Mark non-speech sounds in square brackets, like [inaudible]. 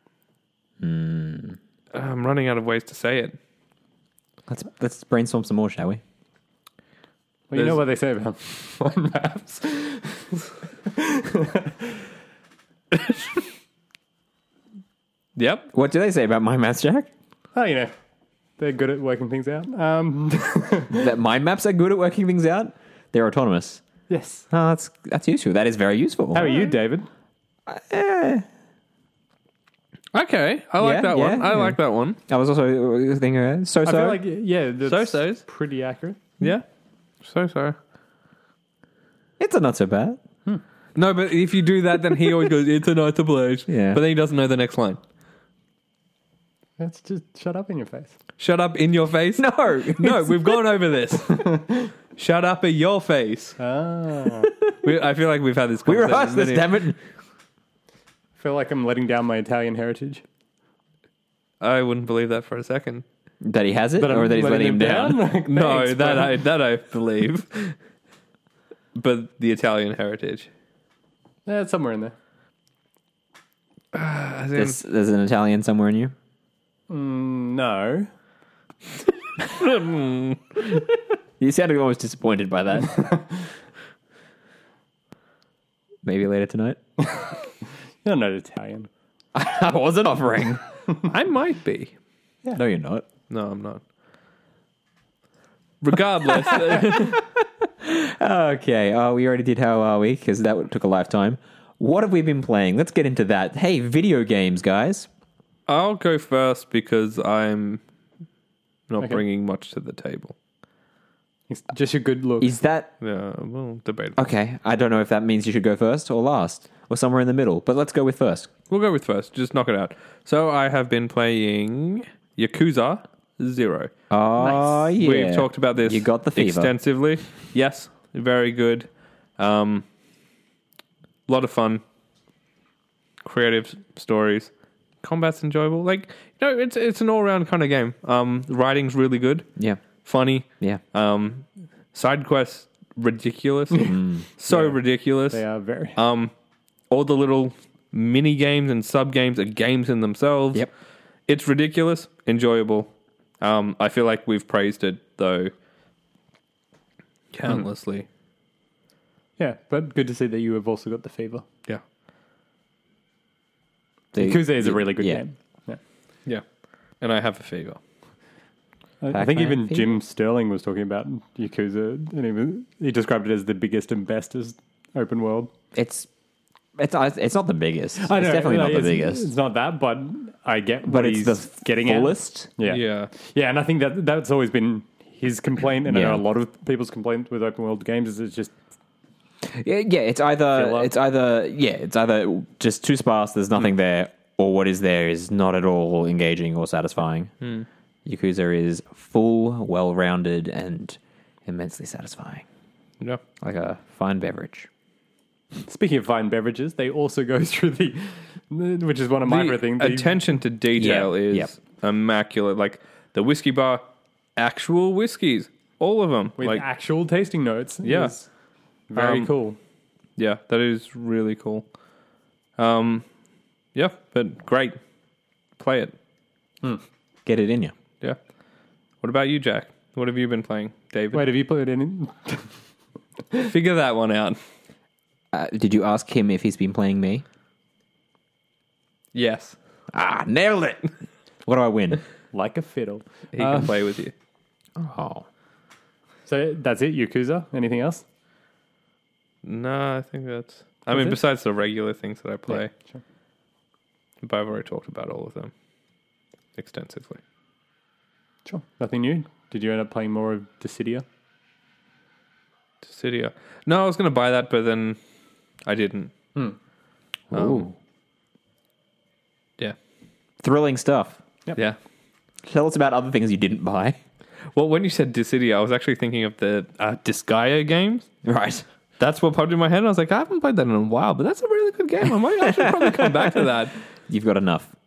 I'm running out of ways to say it. Let's let's brainstorm some more, shall we? Well, you know There's- what they say about [laughs] mind maps. Yep. What do they say about mind maps, Jack? Oh, you know, they're good at working things out. Um, [laughs] that mind maps are good at working things out. They're autonomous. yes. Oh, that's that's useful. That is very useful. How are you, David? Eh. Okay. I like Yeah, that one. yeah, I yeah. like that one. I was also uh, thinking uh, so I so. feel like yeah, that's So-sos. pretty accurate. Yeah. So so. it's a not so bad. No, but if you do that, then he always goes, "It's a night to place." Yeah. But then he doesn't know the next line. That's just shut up in your face. Shut up in your face. [laughs] No, No, we've gone over this. Shut up at your face. Ah, We, I feel like we've had this. we conversation rehearsed this. many- Damn it! [laughs] feel like I'm letting down my Italian heritage. I wouldn't believe that for a second. That he has it, That I'm or that he's letting him down. Like, [laughs] no, thanks, that bro. I that I believe. [laughs] but the Italian heritage. yeah, it's somewhere in there. As in- [laughs] There's, there's an Italian somewhere in you. Mm, no, You sounded almost disappointed by that. Maybe later tonight. you're not Italian. [laughs] I wasn't offering. I might be. No, you're not. No, I'm not. Regardless, [laughs] Okay, uh, we already did How Are We? Because that took a lifetime. What have we been playing? Let's get into that. Hey, video games, guys. I'll go first because I'm not Okay. bringing much to the table. It's just your good looks. Is that. Yeah, well, debate. Okay, I don't know if that means you should go first or last or somewhere in the middle, but let's go with first. We'll go with first. Just knock it out. So I have been playing Yakuza Zero. Oh, yeah. We've talked about this. You got the fever. extensively. Yes, very good. Um, lot of fun. Creative s- stories. Combat's enjoyable. Like you know, it's it's an all round kind of game. Um, writing's really good. Yeah, Funny. yeah. Um, side quests [laughs] ridiculous. Hmm. so ridiculous. they are very. Um, all the little mini games and sub games are games in themselves. Yep. It's ridiculous, enjoyable. Um, I feel like we've praised it though countlessly. yeah, but good to see that you have also got the fever. Hmm. Yeah. The- Yakuza is a really good yeah. game. Yeah. Yeah. And I have a fever. I- I Pac-Man think even fever. Jim Sterling was talking about Yakuza, and he, was, he described it as the biggest and bestest open world. It's. It's, it's not the biggest. It's I know, definitely not like, the it's- biggest. It's not that, but I get what But he's it's the getting at. fullest. Yeah. Yeah. Yeah, and I think that that's always been his complaint, and I Yeah. know a lot of people's complaint with open world games is it's just Yeah, yeah, it's either Fill up. it's either yeah, it's either just too sparse. There's nothing there, or what is there is not at all engaging or satisfying. Yakuza is full, well-rounded, and immensely satisfying, Yeah. like a fine beverage. Speaking of fine beverages, they also go [laughs] through the, which is one of my The favorite things. the- attention to detail Yeah, is yep. immaculate. Like the whiskey bar, actual whiskeys, all of them. with like actual tasting notes. Yeah. is very Um, cool. Yeah, that is really cool. Um, yeah, but great. Play it. Get it in you. Yeah. What about you, Jack? What have you been playing, David? Wait, have you played any? figure that one out. Uh, did you ask him if he's been playing me? Yes, Ah, nailed it. [laughs] what do I [laughs] win? Like a fiddle. he can play with you. Oh, So that's it, Yakuza. Anything else? No, I think that's. I That's mean, it? besides the regular things that I play, Yeah, sure. but I've already talked about all of them extensively. sure. Nothing new. Did you end up playing more of Dissidia? Dissidia. No, I was going to buy that, but then I didn't. Ooh. Yeah. thrilling stuff. Yeah. Tell us about other things you didn't buy. [laughs] Well, when you said Dissidia, I was actually thinking of the uh, Disgaea games. Right. that's what popped in my head. and I was like, I haven't played that in a while, but that's a really good game. I might I should probably come back to [laughs] that. You've got enough.